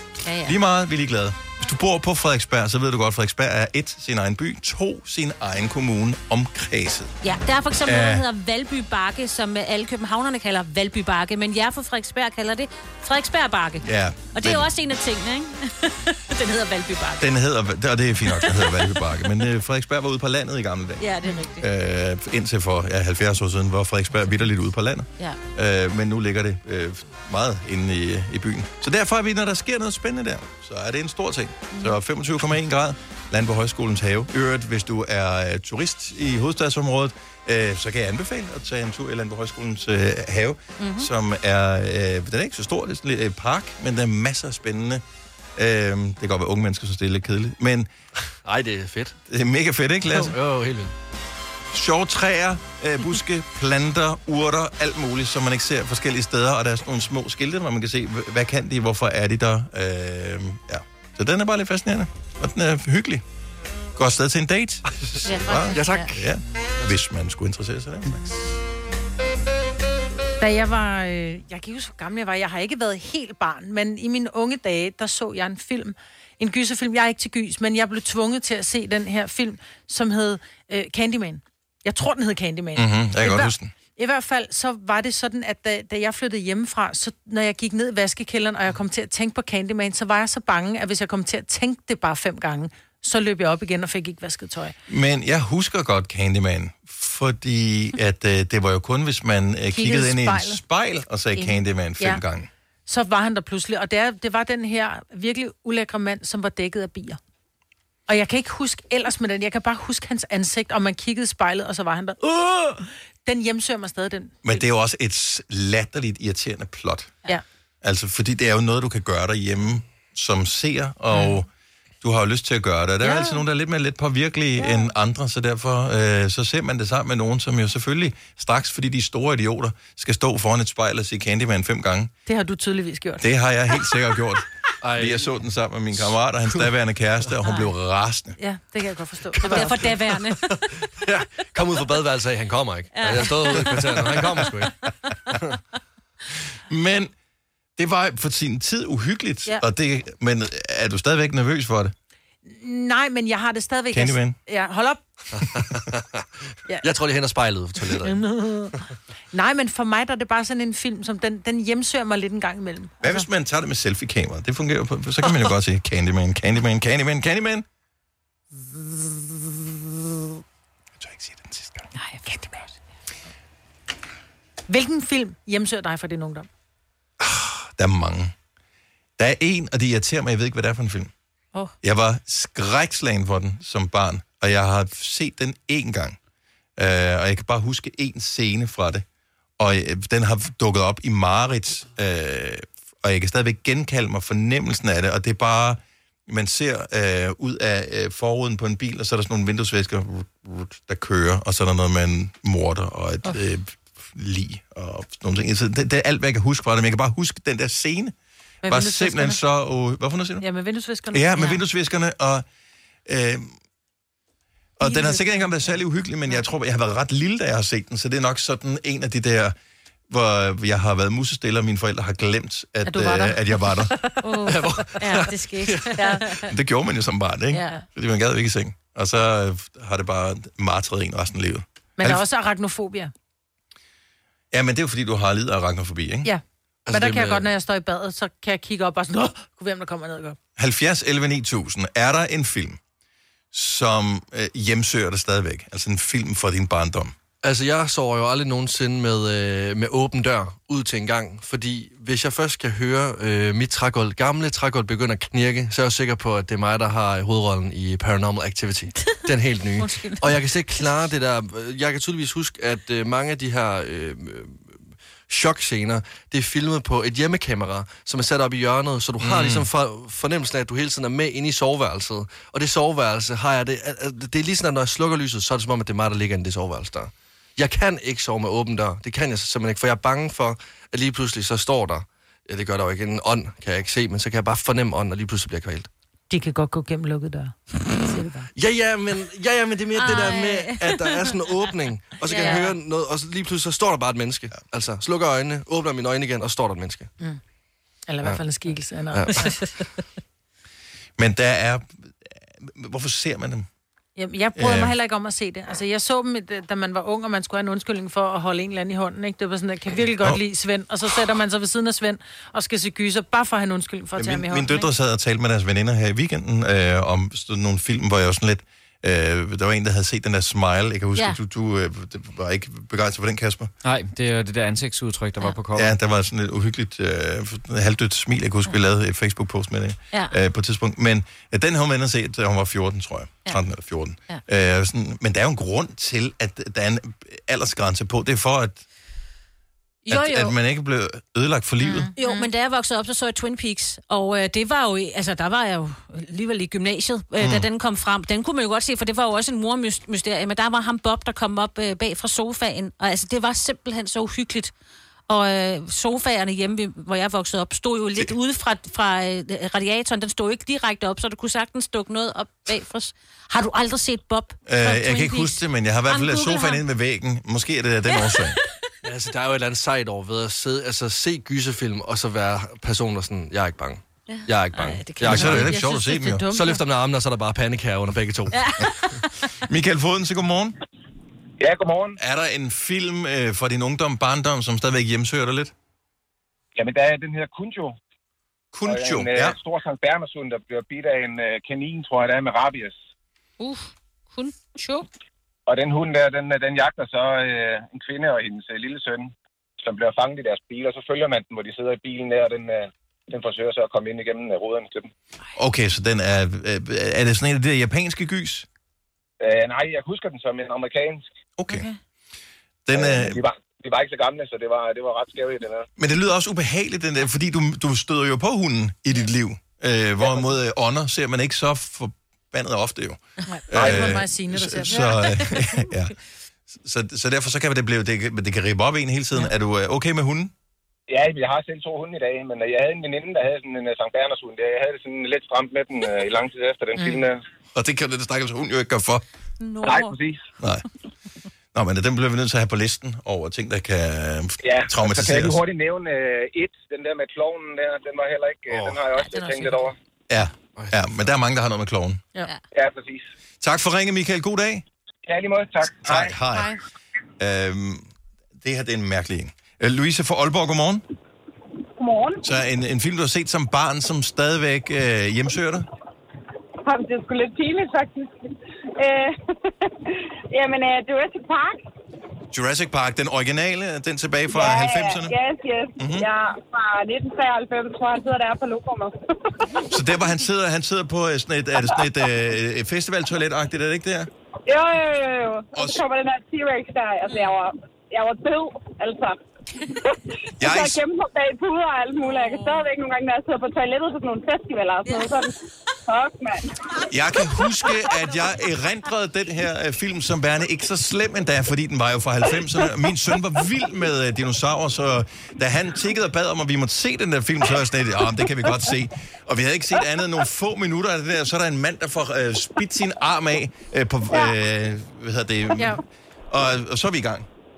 Ja, ja. Lige meget, vi er ligeglade. Hvis du bor på Frederiksberg, så ved du godt, at Frederiksberg er et, sin egen by, to, sin egen kommune omkredset. Ja, der er for eksempel noget, der Ja. hedder Valby Bakke, som øh, alle københavnerne kalder Valby Bakke, men jeg fra Frederiksberg kalder det Frederiksberg Bakke. Ja, Og det er jo men- også en af tingene, ikke? den hedder Valby Bakke. Den hedder, og det er fint nok, den hedder Valbybakke, men øh, Frederiksberg var ude på landet i gamle dage. Ja, det er rigtigt. Øh, indtil for ja, 70 år siden var Frederiksberg vidderligt ude på landet. Ja. Øh, men nu ligger det øh, meget inde i, i byen. Så derfor er vi, når der sker noget spændende der, så er det en stor ting. Så 25,1 grad, land på Højskolens have. I Øvrigt, hvis du er øh, turist i hovedstadsområdet, øh, så kan jeg anbefale at tage en tur i land på Højskolens øh, have, mm-hmm. som er, øh, den er ikke så stor, det er sådan en lille, øh, park, men der er masser af spændende. Øh, det kan godt være, unge mennesker synes, det er lidt kedeligt, men... Ej, det er fedt. Det er mega fedt, ikke Lasse? Jo, jo helt vildt. sjove træer, øh, buske, planter, urter, alt muligt, som man ikke ser forskellige steder. Og der er sådan nogle små skilte, hvor man kan se, hv- hvad kan de, hvorfor er de der. Øh, ja. Så den er bare lidt fascinerende, og den er hyggelig. Godt sted til en date. Ja, faktisk, ja tak. Ja. Hvis man skulle interessere sig der. Da jeg var, øh, jeg kan ikke huske, hvor gammel jeg var, jeg har ikke været helt barn, men i mine unge dage, der så jeg en film, en gyserfilm, jeg er ikke til gys, men jeg blev tvunget til at se den her film, som hed øh, Candyman. Jeg tror, den hed Candyman. Mhm, jeg kan I godt hver- huske den. I hvert fald, så var det sådan, at da, da jeg flyttede hjemmefra, så når jeg gik ned i vaskekælderen, og jeg kom til at tænke på Candyman, så var jeg så bange, at hvis jeg kom til at tænke det bare fem gange, så løb jeg op igen og fik ikke vasket tøj. Men jeg husker godt Candyman, fordi at, øh, det var jo kun, hvis man øh, kiggede, Kiggede i kiggede ind i spejlet. en spejl og sagde Ind. Candyman fem Ja. ja. gange. så var han der pludselig. Og det, er, det var den her virkelig ulækre mand, som var dækket af bier. Og jeg kan ikke huske ellers med den. Jeg kan bare huske hans ansigt, og man kiggede i spejlet, og så var han der. Uh! Den hjemsøger mig stadig, den. Men det er jo også et s- latterligt irriterende plot. Ja. Altså, fordi det er jo noget, du kan gøre derhjemme som ser, og mm. du har jo lyst til at gøre det. Der er Ja. ja. altid nogen, der er lidt mere lidt påvirkelige ja. end andre, så derfor øh, så ser man det sammen med nogen, som jo selvfølgelig straks, fordi de er store idioter, skal stå foran et spejl og sige Candyman fem gange. Det har du tydeligvis gjort. Det har jeg helt sikkert gjort. Ej. Jeg så den sammen med min kammerat og hans daværende kæreste, og hun blev rasende. Ja, det kan jeg godt forstå. Det var derfor daværende. Kom ud fra badeværelset af, han kommer ikke. Ja. Jeg har stået ude i kvarteret, og øh, han kommer sgu ikke. Men det var for sin tid uhyggeligt, Ja. ja. og det, men er du stadigvæk nervøs for det? Nej, men jeg har det stadigvæk. Candyman. Ja, hold op. Ja. Jeg tror, de henter spejlet for toilettet. Nej, men for mig der er det bare sådan en film, som den, den hjemsøger mig lidt en gang imellem. Hvad hvis man tager det med selfie-kamera? Det fungerer jo på, så kan man jo godt sige, Candyman, Candyman, Candyman, Candyman. Nej, jeg Candyman. Hvilken film hjemsøger dig fra din ungdom? Der er mange. Der er en, og det irriterer mig, jeg ved ikke, hvad det er for en film. Åh. Jeg var skrækslagen for den som barn, og jeg har set den én gang. Uh, og jeg kan bare huske én scene fra det. Og øh, den har dukket op i Marit, uh, og jeg kan stadigvæk genkalde mig fornemmelsen af det, og det er bare, man ser øh, ud af øh, forruden på en bil, og så er der sådan nogle vinduesvæsker, rut, rut, der kører, og så er der noget med en morter og et øh, lig og sådan nogle ting. Så det, det er alt, hvad jeg kan huske fra det, men jeg kan bare huske den der scene. Med var vinduesviskerne? simpelthen så... Uh, hvad for noget siger du? Ja, med vinduesviskerne. Ja, med ja. vinduesviskerne, og... Øh, og den har Lille. sikkert ikke engang været særlig uhyggelig, men jeg tror, jeg har været ret lille, da jeg har set den, så det er nok sådan en af de der, hvor jeg har været musestille, og mine forældre har glemt, at, At du var der. øh, at jeg var der. Uh, ja, det skete. Ja. Men Det gjorde man jo som barn, ikke? Ja. Ja. Fordi man gad jo ikke i seng. Og så øh, har det bare martret en resten af livet. Men der er Alf- også Mm. arachnofobia. Ja, men det er jo fordi, du har lidt arachnofobi, ikke? Ja. Altså, men der det kan jeg med- godt, når jeg står i badet, så kan jeg kigge op og sådan, Nå, kunne hvem der kommer ned og gør. 70 11 9000. Er der en film, som øh, hjemsøger dig stadigvæk? Altså en film fra din barndom? Altså, jeg sover jo aldrig nogensinde med, øh, med åben dør ud til en gang, fordi hvis jeg først kan høre øh, mit trægulv, gamle trægulv begynde at knirke, så er jeg sikker på, at det er mig, der har hovedrollen i Paranormal Activity. Den helt nye. Undskyld. Og jeg kan slet ikke klare det der. Jeg kan tydeligvis huske, at øh, mange af de her øh, chokscener, det er filmet på et hjemmekamera, som er sat op i hjørnet, så du har Mm. ligesom for, fornemmelsen af, at du hele tiden er med inde i soveværelset. Og det soveværelse har jeg det, at- at det er lige sådan, at når jeg slukker lyset, så er det som om, at det er mig, der ligger inde i det soveværelse der. Jeg kan ikke sove med åben dør. Det kan jeg simpelthen ikke, for jeg er bange for, at lige pludselig så står der, ja, det gør der jo ikke, en ånd kan jeg ikke se, men så kan jeg bare fornemme ånden, og lige pludselig bliver jeg kvalt. De kan godt gå gennem lukkede døre. Ja, ja, men, ja, ja, men det er mere Ej. det der Ej. med, at der er sådan en åbning, og så kan Ja. jeg høre noget, og så lige pludselig så står der bare et menneske. Altså, slukker øjnene, åbner Mm. mine øjne igen, og står der et menneske. Eller i Ja. hvert fald en skikkelse. Eller Ja. ja. Men der er... Hvorfor ser man dem? Jeg, jeg bryder Ja. øh. mig heller ikke om at se det. Altså, jeg så dem, øh, da man var ung, og man skulle have en undskyldning for at holde en eller anden i hånden. Ikke? Det var sådan, at jeg kan virkelig godt Nå. lide Svend. Og så sætter man sig ved siden af Svend og skal se gyser, bare for at have en undskyldning for at tage ham i Min, hånden. min døtre ikke? sad og talte med deres veninder her i weekenden øh, om sådan nogle film, hvor jeg var sådan lidt... Øh, der var en, der havde set den der smile. Jeg kan huske, Ja. ja. du, du øh, var ikke begejstret for den, Kasper. Nej, det er det der ansigtsudtryk, der var på coveret. Ja, der var sådan et uhyggeligt øh, halvdødt smil, jeg kan huske, vi lavede et Facebook-post med det Ja. øh, på et tidspunkt. Men øh, den har man inde set, da hun var 14, tror jeg. 13 eller 14. Ja. Øh, sådan, men der er jo en grund til, at der er en aldersgrænse på. Det er for, at, Jo, at, jo. at man ikke blev ødelagt for livet. Mm. Jo, men da jeg voksede op, så så jeg Twin Peaks, og øh, det var jo, i- altså der var jeg jo alligevel i gymnasiet, øh, mm. da Mm. den kom frem. Den kunne man jo godt se, for det var jo også en mormysterie, men der var ham Bob, der kom op øh, bag fra sofaen, og altså det var simpelthen så uhyggeligt. Og øh, sofaerne hjemme, vi- hvor jeg voksede op, stod jo lidt ude fra, fra øh, radiatoren. Den stod jo ikke direkte op, så du kunne sagtens dukke noget op bagfra. s- Har du aldrig set Bob? Øh, jeg kan ikke huske det, men jeg har i hvert fald Jamen, lavet google sofaen ham. ind ved væggen. Måske er det af den Ja. årsag. Ja, altså, der er jo et eller andet sejt over ved at sidde, altså, se gyserfilm, og så være personer sådan, jeg er ikke bange. Jeg er ikke bange. det kan jeg jeg Så er bange." det heller ikke Jeg sjovt at synes, se det er dem, jo. dumt, Så ja. løfter man armene, og så er der bare panik her under begge to. Michael Foden, så godmorgen. Ja, godmorgen. Er der en film øh, fra din ungdom, barndom, som stadigvæk hjemsøger dig lidt? Jamen, der er den her Kunjo. Kunjo, en, øh, ja. En stor Sankt Bernhardshund, der bliver bidt af en øh, kanin, tror jeg, der er med rabies. Uh, kun sjov. Og den hund der, den, øh, den jagter så øh, en kvinde og hendes øh, lille søn, som bliver fanget i deres bil, og så følger man den, hvor de sidder i bilen der, og den, øh, den forsøger så at komme ind igennem øh, ruderne til dem. Okay, så den er... Øh, er det sådan en af de der japanske gys? Øh, nej, jeg husker den som en amerikansk. Okay. Den, øh, De, var, de var ikke så gamle, så det var, det var ret skævt, den her. Men det lyder også ubehageligt, den der, fordi du, du støder jo på hunden i dit liv. Øh, hvorimod øh, ånder ser man ikke så forbandet ofte jo. Nej, det var mig og Signe, der så, ser den. så, øh, ja. så, så derfor så kan det blive, det, kan- det kan ribe op en hele tiden. Ja. Er du øh, okay med hunden? Ja, jeg har selv to hunde i dag, men øh, jeg havde en veninde, der havde sådan en øh, Sankt Bernhardshund. Jeg havde det sådan lidt stramt med den øh, i lang tid efter den Mm. film der. Og det kan den stakkels hund jo ikke gøre for. No. Nej, præcis. Nej. Nå, men den bliver vi nødt til at have på listen over ting, der kan ja, Så Altså, kan jeg traumatiseres. lige hurtigt nævne øh, et, den der med klovnen der, den var heller ikke, øh, den har jeg også ja, tænkt lidt over. Ja, ja, men der er mange, der har noget med kloven. Ja. ja, præcis. Tak for ringe, Michael. God dag. Ja, i lige måde, tak. Tak, hej. hej. Øhm, det her, det er en mærkelig en. Øh, Louise fra Aalborg, godmorgen. Godmorgen. Så en, en film, du har set som barn, som stadigvæk øh, hjemsøger dig? Jamen, det er sgu lidt pinligt, faktisk. Øh, jamen, øh, Jurassic Park. Jurassic Park, den originale, den tilbage fra ja, 90'erne. Ja, yes, yes. Mm-hmm. Ja, fra 1993, tror jeg, han sidder der på lokummet. Så der, hvor han sidder, han sidder på øh, sådan et, er det sådan et øh, et festivaltoilet-agtigt, er det ikke der? jo, jo, jo, jo. Og så kommer den her T-Rex der. Altså, jeg var, jeg var død, altså. jeg Jeg- har kæmpe på bag puder og alt muligt. Jeg kan stadigvæk nogle gange, når jeg sidder på toilettet til sådan nogle festivaler og sådan noget. Sådan, fuck, mand. Jeg kan huske, at jeg erindrede den her øh, film som værende ikke så slem endda, fordi den var jo fra 90'erne. og Min søn var vild med øh, dinosaurer, så da han tikkede og bad om, at vi måtte se den der film, så var jeg sådan lidt, "Ah, det kan vi godt se. Og vi havde ikke set andet end nogle få minutter af det der, så er der en mand, der får øh, spidt sin arm af øh, på, øh, hvad hedder det, Ja. og, og så er vi i gang.